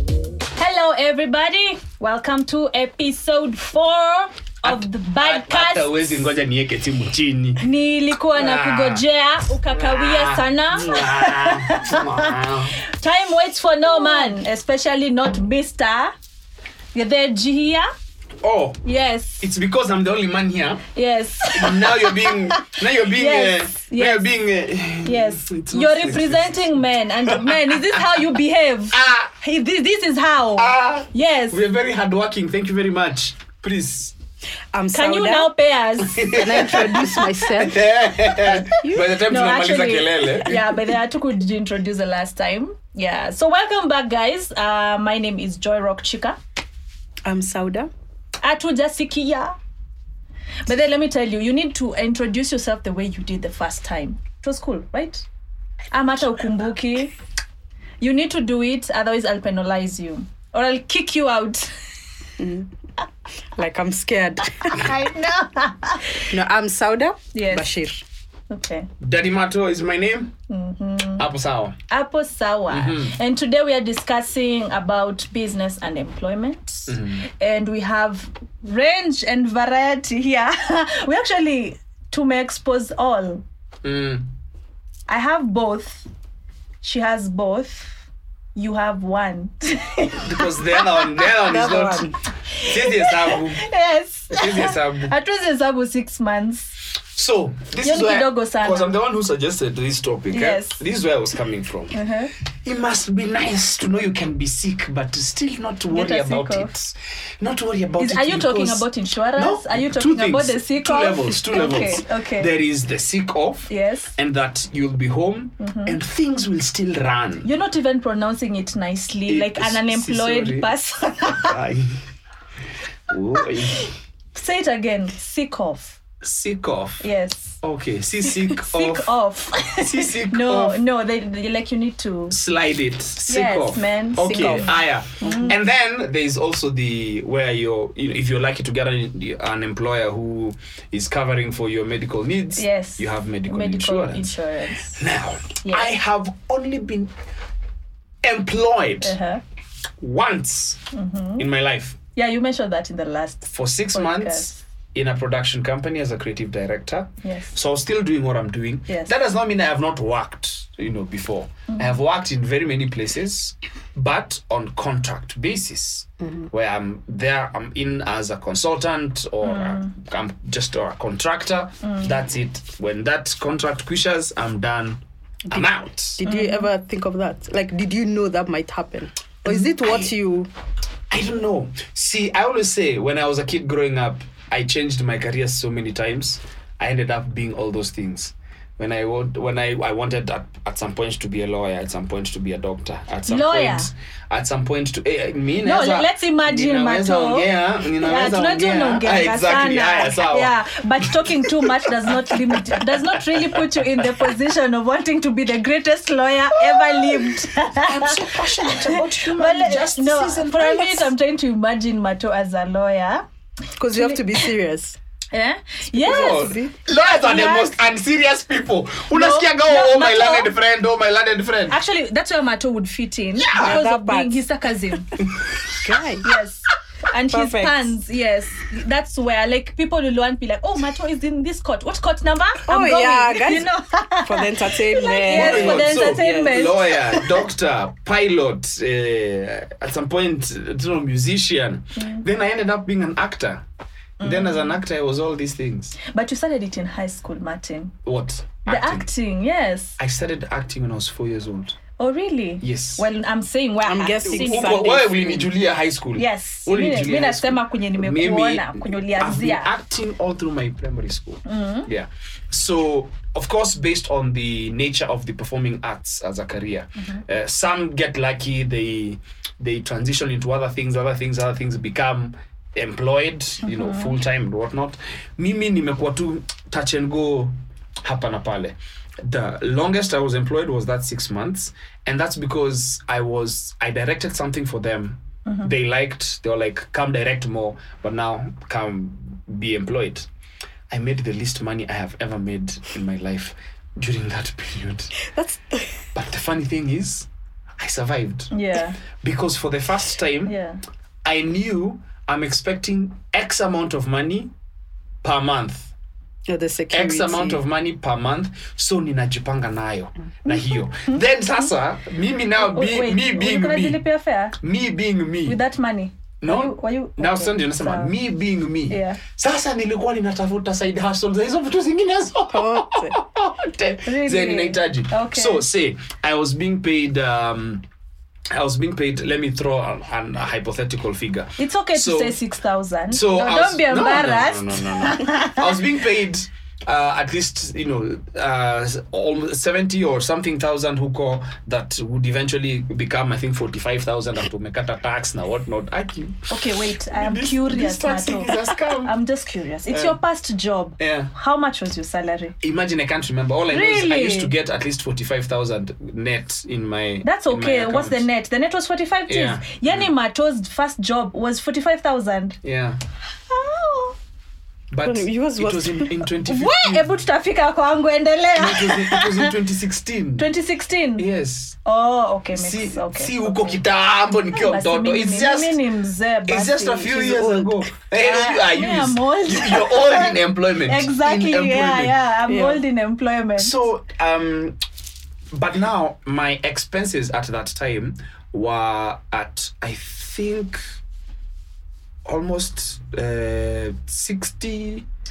Hello, everybody. Welcome to episode four of the hata Badcast. uwezi ngoja niweke timu chini Nilikuwa na kugojea, ukakawia sana. Time waits for no man, especially not Mr. You're there, G here? oh Yes, it's because i'm the only man here yes, now you're being now you're being Yes, yes, uh, now you're being uh, yes. It's not You're sexist. representing men, and men, is this how you behave? ah, Hey, this, this is how. ah. Yes. we're very hardworking thank you very much please I'm Can Sauda. you now pay us? introduce myself? by the time No, tunamaliza actually, kelele yeah, but I took could introduce the last time. Yeah. So welcome back, guys. Uh, my name is Joy Rock Chica. I'm Sauda. Atujasikia. But then let me tell you, you need to introduce yourself the way you did the first time. It was cool, right? Amata ukumbuki. You need to do it, otherwise I'll penalize you. Or I'll kick you out. Like I'm scared. I know. No, I'm Sauda Yes. Bashir. Okay. daddy mato is my name Mm-hmm. hapo sawa Apple Sour. Mm-hmm. And today we are discussing about business and employment. Mm-hmm. And we have range and variety here. we actually to may expose all. mm. I have both. She has both. You have one. because the other one the other one is Another not one. sisi hesabu yes. sisi hesabu At least it's about six months. So this Yoni is where kidogo sana. because I'm the one who suggested this topic. eh? Yes. This is where I was coming from. Uh-huh. It must be nice to know you can be sick, but still not to worry a sick about off. it. Not to worry about Is- it. are you talking because- about insurance? No, are you two talking about the things, sick Two off? levels. Two levels. Okay. okay. There is the sick off, yes. and that you'll be home, Mm-hmm. and things will still run. You're not even pronouncing it nicely, It- like an s- unemployed sorry. person. Aye. Oi. Say it again. Sick off. sick off. Yes. Okay. See sick, Sick off. off. See sick no, off. no, they, they like you need to. slide it sick Yes, off man, sick okay off. Mm-hmm. ah, yeah. and then there's also the where you're you know, if you're lucky to get an, an employer who is covering for your medical needs Yes. you have medical, medical insurance. insurance. now Yes. i have only been employed Uh-huh. Mm-hmm. once in my life Yeah, you mentioned that in the last. for six Podcast. months in a production company as a creative director Yes. so I was still doing what I'm doing. Yes. That does not mean I have not worked, you know, before. I have worked in very many places, but on contract basis, where I'm there, I'm in as a consultant or a, I'm just a contractor. That's it. When that contract quishes, I'm done. I'm out. Did you ever think of that? Like, did you know that might happen? Or is it what you. I don't know. See, I always say when I was a kid growing up, I changed my career so many times. I ended up being all those things. When I want, when I, I wanted at, at some point to be a lawyer, at some point to be a doctor, at some Lawyer? point, at some point to eh, mi No, naweza- let's imagine, ninaweza Mato. ongea, Yeah, ninaweza tunajua ongea. unaongeanga Ah, exactly. sana. Haya, sawa. Yeah, but talking too much does not limit does not really put you in the position of wanting to be the greatest lawyer ever lived. I'm so passionate about But human let- justice no, and for a rights. minute, I'm trying to imagine Mato as a lawyer. Because you have to be serious. Yeah? Yes. Lord, Oh, Lawyers are the Yeah. most unserious people. Unasikia go, no, oh my Mato. landed friend, oh my landed friend. Actually, that's where Mato would fit in because That of being part. his sarcasm. Guy. yes. And his Perfect. pants, yes. That's where like people will want be like, oh, Mato is in this court. What court number? Oh, yeah, You guys. know. For the entertainment. yes, for the So, entertainment. lawyer, doctor, pilot, uh, at some point, you know, musician. Mm. Then I ended up being an actor. Then as an actor, I was all these things. But you started it in high school, Martin. What? The acting, yes. I started acting when I was four years old. Oh, really? Yes. Well, I'm saying where I'm I've guessing seen Six you. Sunday Huko- wewe school. ulinijulia high school. Yes. Wewe Mimi ulinijulia mimi high nasema kwenye nimekuona, kwenye Mimi, I've been ulianzia. acting all through my primary school Mm-hmm. yeah so of course based on the nature of the performing arts as a career Mm-hmm. uh, some get lucky they they transition into other things other things other things become employed you Mm-hmm. know full time and whatnot mimi nimekuwa tu touch and go hapa na pale the longest I was employed was that six months, and that's because I was I directed something for them. Mm-hmm. They liked. They were like, "Come direct more," but now come be employed. I made the least money I have ever made in my life during that period. That's But the funny thing is, I survived Yeah. because for the first time, Yeah. I knew I'm expecting X amount of money per month. yeah, the security. x amount of money per month so ninajipanga nayo na hiyo then sasa mimi now be, Wait, me being ulikuwa me unajilipia fare me being me with that money? no Were you- were you- now okay, sasa ndio nasema sawa. me being me Yeah. sasa nilikuwa ninatafuta side hustle za hizo vitu zingine zote Wote. Really? zen ninahitaji Okay. so say i was being paid um, i was being paid let me throw an, an, a hypothetical figure It's okay So- to say 6,000. no, So I was, don't be no, no, no, embarrassed. No, no, no, no. I was being paid uh, at least you know uh, almost seventy or something thousand huko that would eventually become I think forty five thousand after umekata tax and whatnot. I Okay, wait. I am curious, This tax thing Mato. is a scam. I'm just curious. It's Yeah. your past job. Yeah. How much was your salary? Imagine I can't remember. All I know is I Really? used to get at least forty five thousand net in my. That's in my okay. What's the account. net? The net was 45 Gs. Yeah. Mm. Yani Mato's first job was 45,000. Yeah, Oh. but Well, it yours was was- in, in twenty fifteen. We, hebu tutafika kwangu endelea. It was in, it was in twenty sixteen. 2016. Yes. Oh, okay, makes si, okay. si huko kitambo nikiwa Basi mtoto mimi- it's mimi just ni mzee It's just a basi. few She's years old. ago. Hey, you are Yeah, I'm used. old. You- You're old in employment. Exactly. In employment. Yeah, yeah. I'm Yeah. old in employment. So, um, but now my expenses at that time were at I think almost uh, 60,